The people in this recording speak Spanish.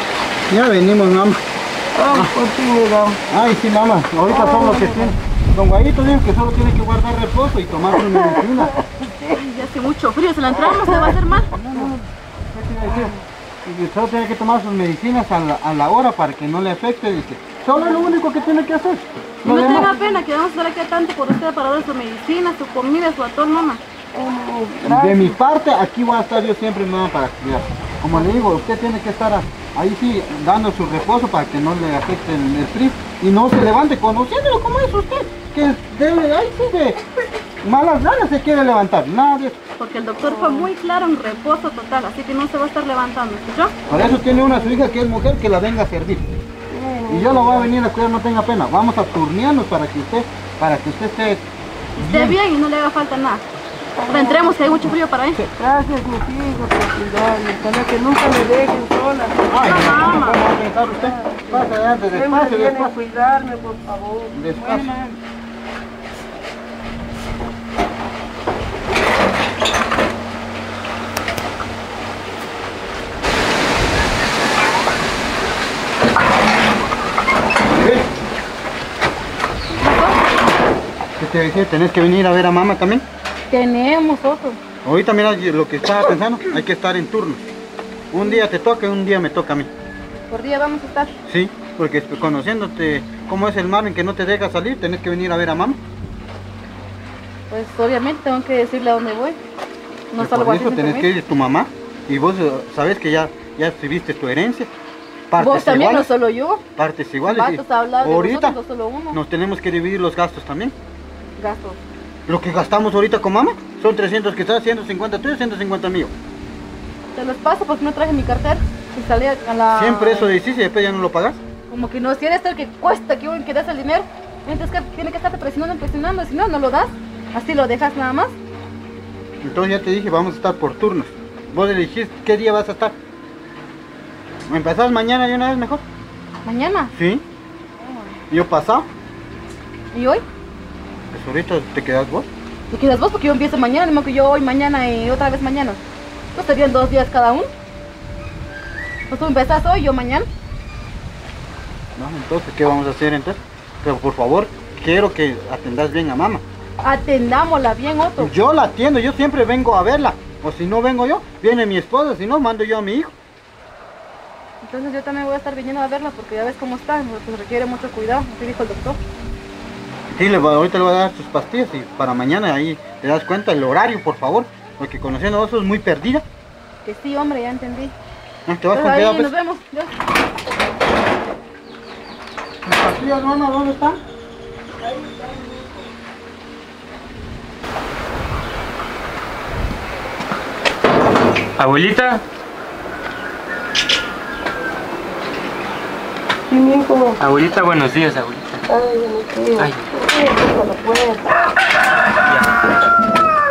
Ya venimos, mamá. Oh, por. Ay, sí, mamá. Ahorita son los que tienen. Don Guayito dijo que solo tiene que guardar reposo y tomar su medicina. Ya hace mucho frío, se la entramos, se va a hacer mal. ¿Qué te iba a decir? Y solo tiene que tomar sus medicinas a la, a la hora para que no le afecte, dice. Solo es lo único que tiene que hacer. No Lo tenga pena que vamos a estar aquí tanto por usted para dar su medicina, su comida, su atón, mamá. De mi parte, aquí voy a estar yo siempre, mamá, para cuidar. Como le digo, usted tiene que estar a- ahí sí, dando su reposo para que no le afecte el, el frío y no se levante conociéndolo como es usted, que debe, ahí sí de malas ganas se quiere levantar, eso. Porque el doctor fue muy claro en reposo total, así que no se va a estar levantando, ¿escuchó? Por eso tiene una su hija que es mujer que la venga a servir. Y yo la voy a venir a cuidar, no tenga pena. Vamos a turnearnos para que usted, para que usted esté Esté bien y no le haga falta nada. Entremos que hay mucho frío para ahí. Gracias, mis hijos, por cuidarme. Ojalá que nunca me dejen sola. Ay, Mamá. puede pensar usted. Pase adelante, despacio, vienen a despacio. cuidarme, por favor. Despacio. ¿Qué te decía? ¿Tenés que venir a ver a mamá también? Tenemos otro. Ahorita mira lo que estaba pensando, hay que estar en turno. Un día te toca y un día me toca a mí. Por día vamos a estar. Sí, porque conociéndote cómo es el mar en que no te deja salir, tenés que venir a ver a mamá. Pues obviamente tengo que decirle a dónde voy. No Y salgo por eso tenés que ir tu mamá y vos eh, sabes que ya, ya recibiste tu herencia. Partes Vos también, no iguales, solo yo. partes iguales. y a de ahorita nosotros, no solo uno. nos tenemos que dividir los gastos también. Gastos. Lo que gastamos ahorita con mamá son 300 quizás, 150 tuyos, 150 míos. Te los paso porque no traje mi cartera. Y salí a la... Siempre eso decís y después ya no lo pagas. Como que no, si eres el que cuesta que uno que das el dinero. Entonces que tiene que estarte presionando, presionando. Si no, no lo das. Así lo dejas nada más. Entonces ya te dije, vamos a estar por turnos. Vos elegís qué día vas a estar. ¿Empezás mañana y una vez mejor? Mañana. Sí. Yo pasado. ¿Y hoy? Pues ahorita te quedas vos. ¿Te quedas vos? Porque yo empiezo mañana. Mismo que yo hoy, mañana y otra vez mañana. Pues serían dos días cada uno. Pues tú empezás hoy, yo mañana. No, entonces, ¿qué vamos a hacer entonces? Pero por favor, quiero que atendas bien a mamá. Atendámosla bien, Otto. Yo la atiendo, yo siempre vengo a verla. O si no vengo yo, viene mi esposa, si no, mando yo a mi hijo. Entonces yo también voy a estar viniendo a verla porque ya ves cómo está. Pues requiere mucho cuidado, así dijo el doctor. Sí, le voy- ahorita le voy a dar sus pastillas y para mañana ahí te das cuenta el horario, por favor. Porque conociendo a vos sos muy perdida. Que sí, hombre, ya entendí. Ah, Te vas Pues con ahí cuidado, nos pues. vemos. Dios. ¿Mis pastillas, mamá, dónde están? Abuelita, abuelita, buenos días, abuelita. Ay, buenos días. Ay. Ay,